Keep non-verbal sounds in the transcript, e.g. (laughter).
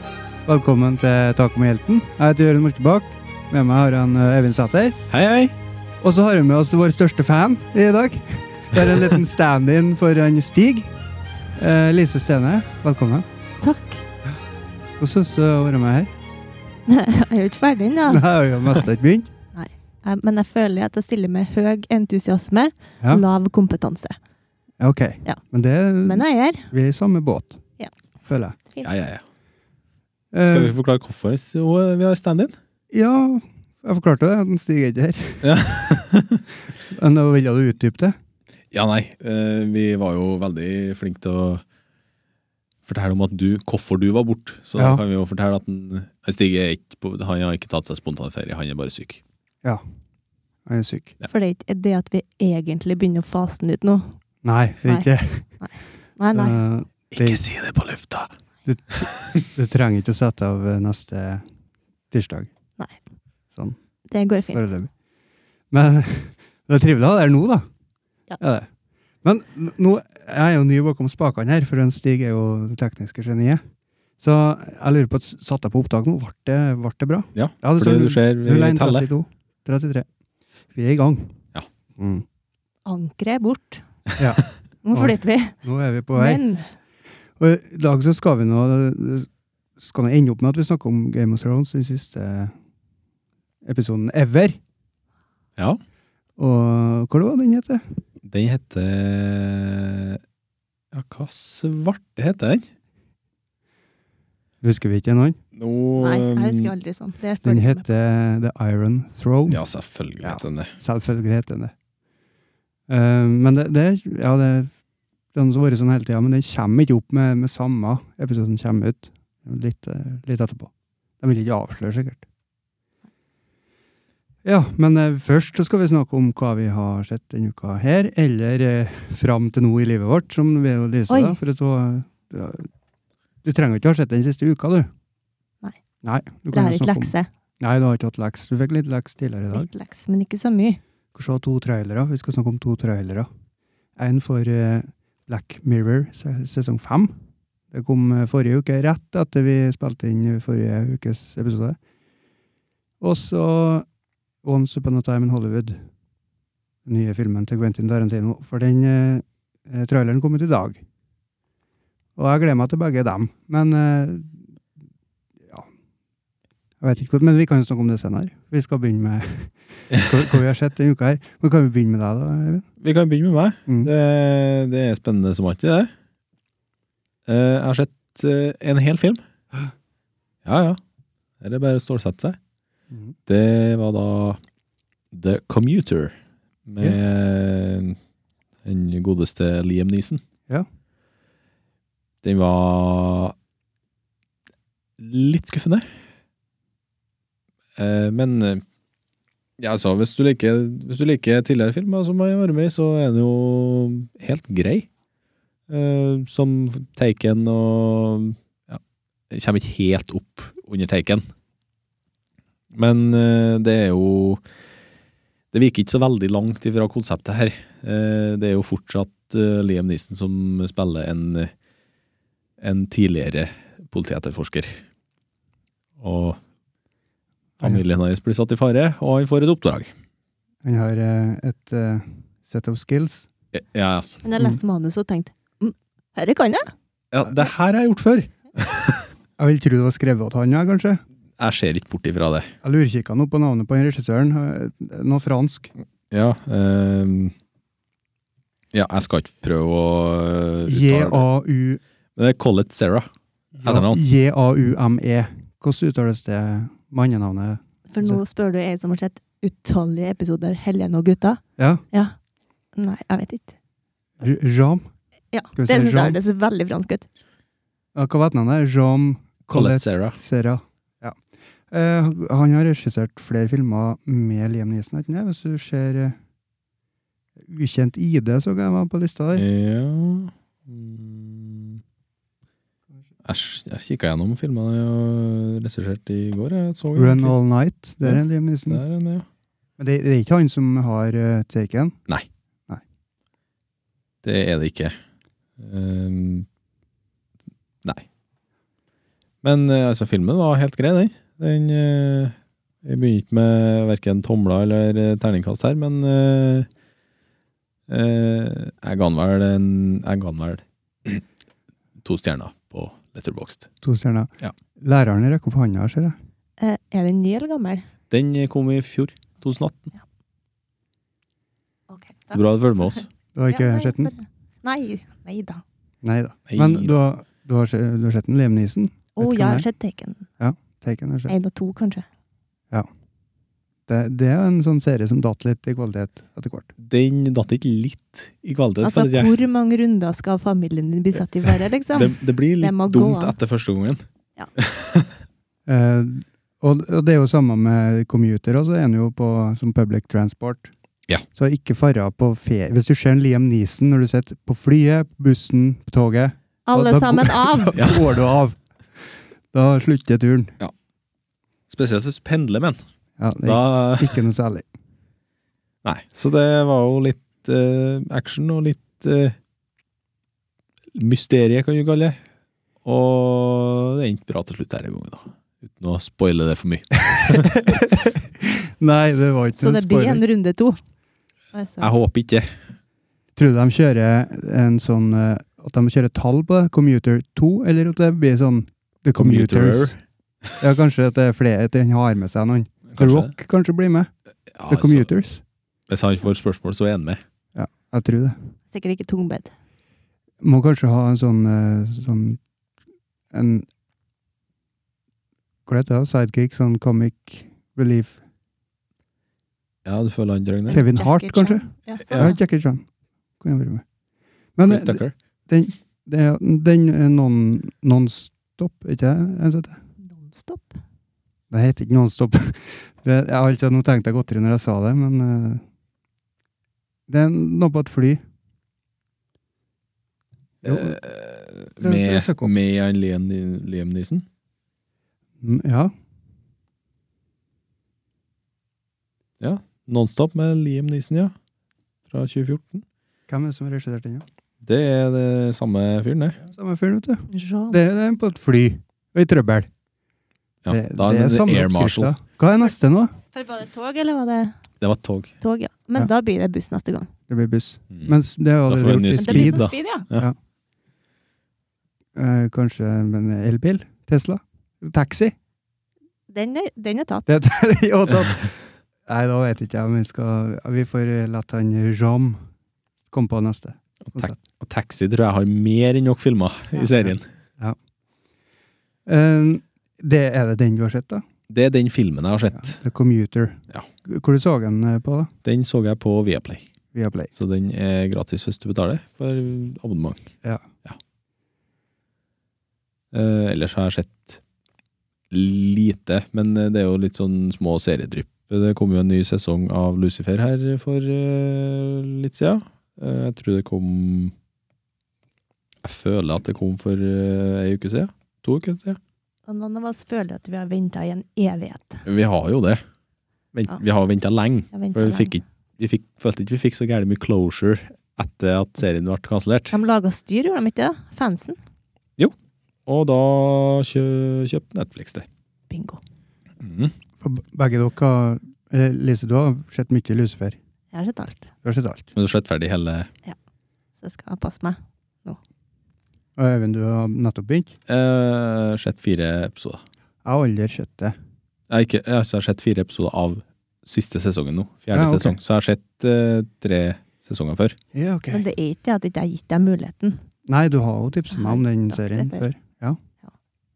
Velkommen til Taco med helten. Jeg heter Jørund Moltebakk. Med meg har jeg en, eh, Eivind Sæther. Hei, hei. Og så har vi med oss vår største fan i dag. Det er en liten stand-in for han Stig. Eh, Lise Stene, velkommen. Takk. (laughs) Hva syns du om å være med her? Jeg er jo ikke ferdig ennå, Nei, jeg har jo mest ikke begynt. Eh, men jeg føler at jeg stiller med høy entusiasme, Ja. lav kompetanse. Ja, Ok. Ja. Men Men det, jeg er vi er i samme båt, Ja. føler jeg. Ja, ja, ja. Eh, Skal vi forklare hvorfor vi har stand-in? Ja, jeg forklarte det. Den stiger ikke her. (laughs) Ja. Men da ville du utdype det? Ja, nei. eh, Vi var jo veldig flinke til å fortelle om at du, hvorfor du var borte. Så Ja. da kan vi jo fortelle at en- en Stig er ikke på, han har ikke tatt seg spontanferie, han er bare syk. Jeg er syk. For det er ikke det at vi egentlig begynner å fase den ut nå. Nei, det er ikke det. Nei, nei. Eh, Ikke si det på lufta! (laughs) Du trenger ikke å sette av eh, neste tirsdag. Sånn, Det går fint. Foreløpig. Men (laughs) det er trivelig å ha deg her nå, da. Ja. det. Men n- nå jeg er jo ny bakom spakene her, for en Stig er jo det tekniske geniet. Så jeg lurer på, satte jeg på opptak nå? Ble det, ble det bra? sånn Ja, Ja, det for står det Sånn, du ser, vi 01, teller. 32, 33. Vi er i gang. Ja. Mm. Ankeret er bort. Ja. (laughs) Nå flytter vi. Nå er vi på vei. Men Og i dag så skal vi nå skal nå ende opp med at vi snakker om Game of Thrones, den siste episoden ever. Ja. Og hva det var den het? det? Den heter Ja, hva svarte heter den? Husker vi ikke noen? Nå nei, eh, jeg husker aldri sånn. Det er um, Den følger med. heter The Iron Throne. Ja, selvfølgelig Ja. heter den det. Selvfølgelig heter den det. Eh, men det, det er- Ja, det den har vært sånn hele tida, men den kommer ikke opp med, med samme episode som kommer ut litt, eh, litt etterpå. De vil ikke avsløre, sikkert. Ja, men eh, først så skal vi snakke om hva vi har sett denne uka her, eller eh, fram til nå i livet vårt, som vi og Lise, Oi. da. For at hun, ja, du trenger jo ikke ha sett den siste uka, du. Nei. Nei, du Det kan er jo ikke snakke om- lekse. Nei, du har ikke hatt leks. Du fikk litt leks tidligere i dag. Litt lekse, men ikke så mye. Vi skal se to trailere. Vi skal snakke om to trailere. En for eh, Black Mirror se- sesong fem. Det kom eh, forrige uke, rett etter vi spilte inn forrige ukes episode. Og så Once Upon a Time in Hollywood. Den nye filmen til Quentin Tarantino. For den eh, eh, traileren kom ut i dag. Og jeg gleder meg til begge dem. Men eh, ja Jeg vet ikke hvor, men vi kan jo snakke om det senere. Vi skal begynne med hva, hva vi har sett denne uka her. Men kan vi begynne med deg, da? Eivind? Mm. Vi kan begynne med meg. Det, det er spennende som alltid, det. Eh, jeg har sett eh, en hel film. Ja, ja. Her er det bare å stålsette seg. Mm. Det var da The Commuter med den godeste Liam Neeson. Ja. Den var litt skuffende. Eh, men eh, ja, altså, hvis du liker, hvis du liker tidligere altså, filmer som har vært med, i, så er den jo helt grei. Eh, som Taken og ja, den Kommer ikke helt opp under Taken. Men eh, det er jo Det virker ikke så veldig langt ifra konseptet her. Eh, det er jo fortsatt eh, Liam Neeson som spiller en, en tidligere politietterforsker. Og familien hans blir satt i fare, og han får et oppdrag. Han har eh, et eh, set of skills. Ja, ja. Men jeg leste manuset og tenkte mm, herre kan jeg! ja det her har jeg gjort før! Jeg vil tro det var skrevet av han, ja, kanskje. Jeg ser ikke bort ifra det. Jeg lurkikka nå på navnet på den regissøren. eh, Noe fransk. Ja, ehm, ja, jeg skal ikke prøve å eh, uttale det. J-A-U- Men det er Collett Sarah. Heter han? J-A-U-M-E. E. Hvordan uttales det mannenavnet? For nå spør du ei som har sett utallige episoder, Helen og gutta. Ja, Ja. Nei, jeg vet ikke. J- Jean? Ja, Skal vi Det si synes Jean? jeg det ser veldig fransk ut. Ja, hva var etternavnet? Jean Collett Colette Sarah. Serra. Ja. Eh, han har regissert flere filmer med Liam Neeson, har han ikke det? Hvis du ser eh, Ukjent ID, så jeg var på lista der. Ja Mm. Æsj, jeg kikka gjennom filmene jeg regisserte i går. Jeg så jo Run egentlig- All Night. Det er en Liam Neeson. Der er den, ja. Men det, det er ikke han som har eh, Taken. Det er det ikke. Ehm, nei. Men eh, altså, filmen var helt grei, den. Den eh, Jeg begynner ikke med verken tomler eller eh, terningkast her, men eh, eh, jeg ga den vel en Jeg ga den vel (clears throat) to stjerner på Letterboxd. To stjerner. Ja. Læreren rekker opp hånda, ser jeg. Eh, er den ny eller gammel? Den eh, kom i fjor, 2018. Ok, Det er Bra du følger med (laughs) oss. Du har ikke Ja, nei, sett den? bare- Nei, nei da. Nei da. Nei Men da. du har, du har, se- du har sett den? Liam Neeson? Å, Vet du jeg hvem har det sett Taken. Taken har sett. Én og to, kanskje. Det, det er jo en sånn serie som datt litt i kvalitet etter hvert. Den datt ikke litt i kvalitet. Altså, for sånn at jeg- hvor mange runder skal familien din bli satt i verre, liksom? det, det blir Det litt må gå dumt an. etter første gangen. Eh, og, og det er jo samme med commuter, og så er han jo på som public transport. Ja. Så ikke fara på ferie. Hvis du ser en Liam Neeson når du sitter på flyet, på bussen, på toget, Alle da- da- (laughs) sammen av! da går du av. Da slutter turen. Spesielt hvis du pendler med den. Ja, det er Da ikke noe særlig. (laughs) Nei. Så det var jo litt eh, action og litt uh, mysterie, kan du kalle det. Og det endte bra til slutt her i gangen, da. Uten å spoile det for mye. Nei, det var ikke Så noen det blir en spoiler. runde to. Altså, Jeg håper ikke det. Tror du de kjører en sånn eh, At de kjører tall på det? Commuter 2, eller at det blir sånn The Commuters? Ja, kanskje at det er flere, at den har med seg noen. The Kanskje. Rock kanskje blir med. Ja, The altså, Commuters. hvis han får spørsmål, så er han med. Jeg tror det. Sikkert ikke tungbedd. Må kanskje ha en sånn, eh, sånn En Hva heter det? Sidekick? Sånn comic relief? Ja, du føler han trenger det? Kevin Hart, Jackie kanskje? Chan. Ja, Ja, sånn, ja. Jackie Chan. Kunne vært med. Men Chris eh, Tucker? det, er- den er non, non-stop, ikke det? Nonstop. Det heter ikke Nonstop. (laughs) Det, jeg, har altså, nå tenkte jeg godt i når jeg sa det, men eh, Det er noe på et fly. Jo, Eh, det- det med søker opp. med han Liam, Liam Neeson? mm, ja. Nonstop med Liam Neeson, ja. Fra 2014. Hvem er det som har regissert den? Ja? Det er det samme fyren, det. Samme fyren, vet du. Jean. Det, det er på et fly. Og i trøbbel. Ja, det, da det er er det samme Air Marshal. oppskrifta. Hva er neste nå? For var det tog, eller var det Det var et tog. tog? Ja. Men Ja. da blir det buss neste gang. Det blir buss. Mm. Mens det er jo Da får vi en allerede ny gjort i Men det Speed, blir speed. sånn da. speed, ja. Eh, kanskje en elbil? Tesla? Taxi? (laughs) Den er, den er tatt. Det, det, jo, (laughs) da, nei, da vet ikke jeg om vi skal Vi får la han Jom komme på neste. Og ta- Og Taxi tror jeg har mer enn nok filmer Ja. i serien. Eh, det, er det den du har sett, da? Det er den filmen jeg har sett. The Commuter. Ja. Hvor du så den eh, på, da? Den så jeg på Viaplay, Via Play. så den er gratis hvis du betaler for abonnement. Ja. Eh, ellers har jeg sett lite, men eh, det er jo litt sånn små seriedrypp. Det kom jo en ny sesong av Lucifer her for eh, litt siden. Eh, jeg tror det kom Jeg føler at det kom for eh, ei uke siden. To uker siden. Og noen av oss føler at vi har venta i en evighet. Vi har jo det. Vent, Ja. Vi har venta lenge. Jeg ventet For vi, lenge. fikk ikke, vi fikk, følte ikke vi fikk så gærent mye closure etter at serien ble kansellert. De laga styr, gjorde de ikke det? Fansen? Og da kjø, kjøpte Netflix det. Bingo. Mhm. For b- Begge dere har eh, Lise, du har sett mye Lucifer. Jeg har sett alt. Du har sett alt. Men du skjøt ferdig hele Så jeg skal passe meg. Og Øyvind, du har nettopp begynt. eh, Sett fire episoder. Jeg har aldri sett det. Jeg, har ikke, jeg har altså sett fire episoder av siste sesongen nå. Fjerde Ja, ok. sesong. Så jeg har sett eh, tre sesonger før. Ja, ok. Men det er ikke det at jeg ikke har gitt deg muligheten. Nei, du har jo tipset meg om den Jeg har sagt serien det før. før.